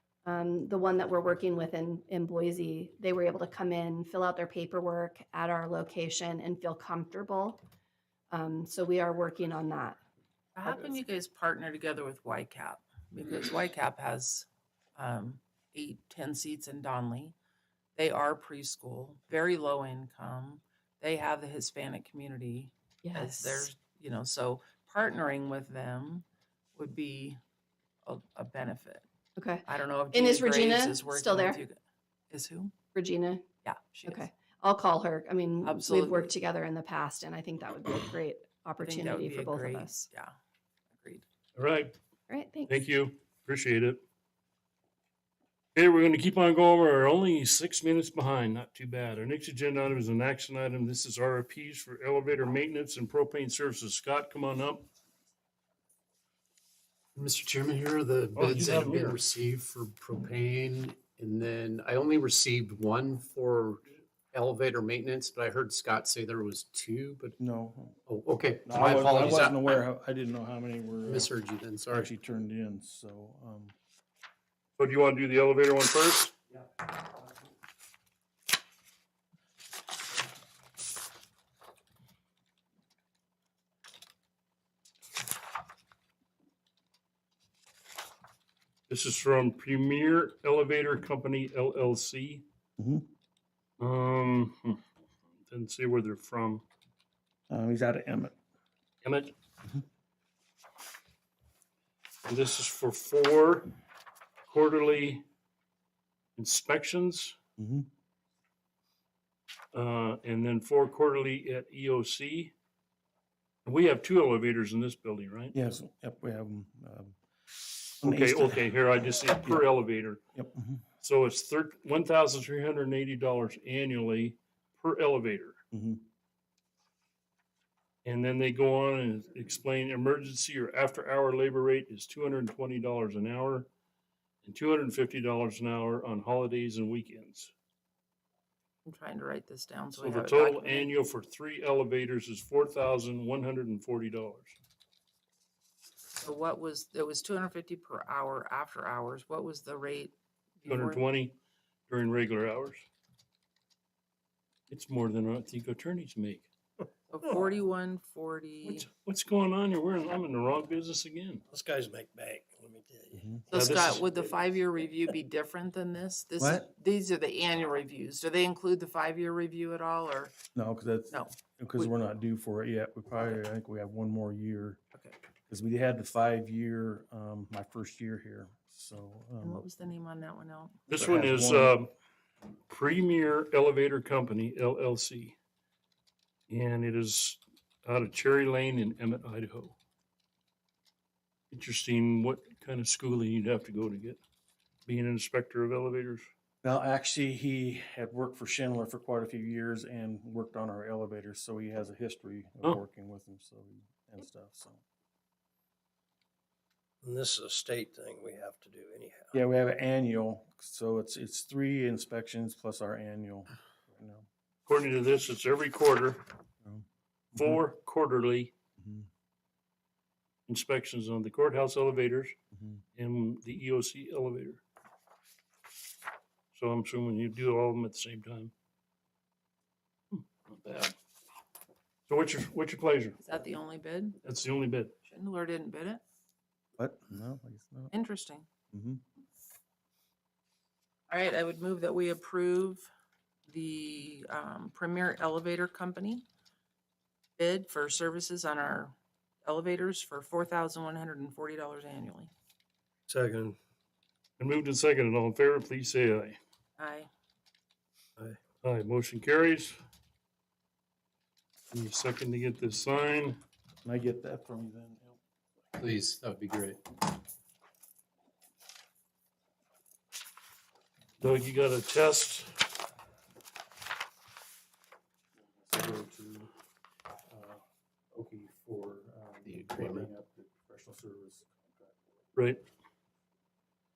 Um, the one that we're working with in, in Boise, they were able to come in, fill out their paperwork at our location and feel comfortable. Um, so we are working on that. How come you guys partner together with YCAP? Because YCAP has um, eight, 10 seats in Donley. They are preschool, very low income. They have the Hispanic community as their, you know, so partnering with them would be a, a benefit. Okay. I don't know if And is Jeannie Graves Regina is working still with there? you gu- Is who? Regina, Yeah, she is. okay. I'll call her. I mean, we've Absolutely. worked together in the past and I think that would be a great I think that would opportunity be for a both great- of us. Yeah, agreed. All right, All right. Thanks. thank you. Appreciate it. Okay, we're going to keep on going. We're only six minutes behind. Not too bad. Our next agenda item is an action item. This is RFPs for elevator maintenance and propane services. Scott, come on up. Mr. Chairman, here are the Oh, you bids have that have been them. received for propane. And then I only received one for elevator maintenance, but I heard Scott say there was two, but, No, oh, okay. no, My I wasn't, I apologies. wasn't aware. How, I didn't know how many were uh, Misheard you then, sorry. actually turned in. So, um, So do you want to do the elevator one first? This is from Premier Elevator Company LLC. Mhm. Um, hmm, didn't say where they're from. uh, he's out of Emmett. Emmett. Mhm. And this is for four quarterly inspections, Mm-hmm. Mhm. uh, and then four quarterly at EOC. And we have two elevators in this building, right? Yes. Yep. We have him. Um, on the Okay, east end. okay, here, I just see per elevator. Yep. mhm, So it's thir- one thousand three hundred and eighty dollars annually per elevator. mhm. And then they go on and explain emergency or after hour labor rate is two hundred and twenty dollars an hour and two hundred and fifty dollars an hour on holidays and weekends. I'm trying to write this down. So, So we the have it total documented. annual for three elevators is four thousand one hundred and forty dollars. So what was, it was two hundred fifty per hour after hours. What was the rate? Two hundred and before? twenty during regular hours. It's more than I think attorneys make. So Forty-one, forty. What's, what's going on here? We're, in- I'm in the wrong business again. Those guys make bank, let me tell you. mhm. So Now, this Scott, is- would the five-year review be different than this? This, is- What? these are the annual reviews. Do they include the five-year review at all or? No, because that's No. because we- we, are not due for it yet. We probably I think we have one more year Okay. because we had the five year um, my first year here. So And what um, was the name on that one out? This that one has is one- um, Premier Elevator Company LLC. And it is out of Cherry Lane in Emmett, Idaho. Interesting what kind of schooling you'd have to go to get, being an inspector of elevators. well, actually, he had worked for Schindler for quite a few years and worked on our elevators, so he has a history of Oh. working with them. So and stuff. So. And this is a state thing we have to do anyhow. Yeah, we have an annual, so it's, it's three inspections plus our annual right now. According to this, it's every quarter, so. Mhm, four quarterly mhm, inspections on the courthouse elevators mhm. and the EOC elevator. So I'm assuming you do all of them at the same time. Hmm, Not bad. So what's your, what's your pleasure? Is that the only bid? That's the only bid. Schindler didn't bid it? But, no, I guess not. Interesting. Mhm. All right, I would move that we approve the um, Premier Elevator Company bid for services on our elevators for four thousand one hundred and forty dollars annually. Second, And moved and seconded. All in favor, please say aye. Aye. Aye, motion carries. Give me a second to get this signed. Can I get that from you then? Al? Please, that would be great. Doug, you got a test? So go to, uh, Oki for, um, The agreement. wrapping up the Professional service contract. Right.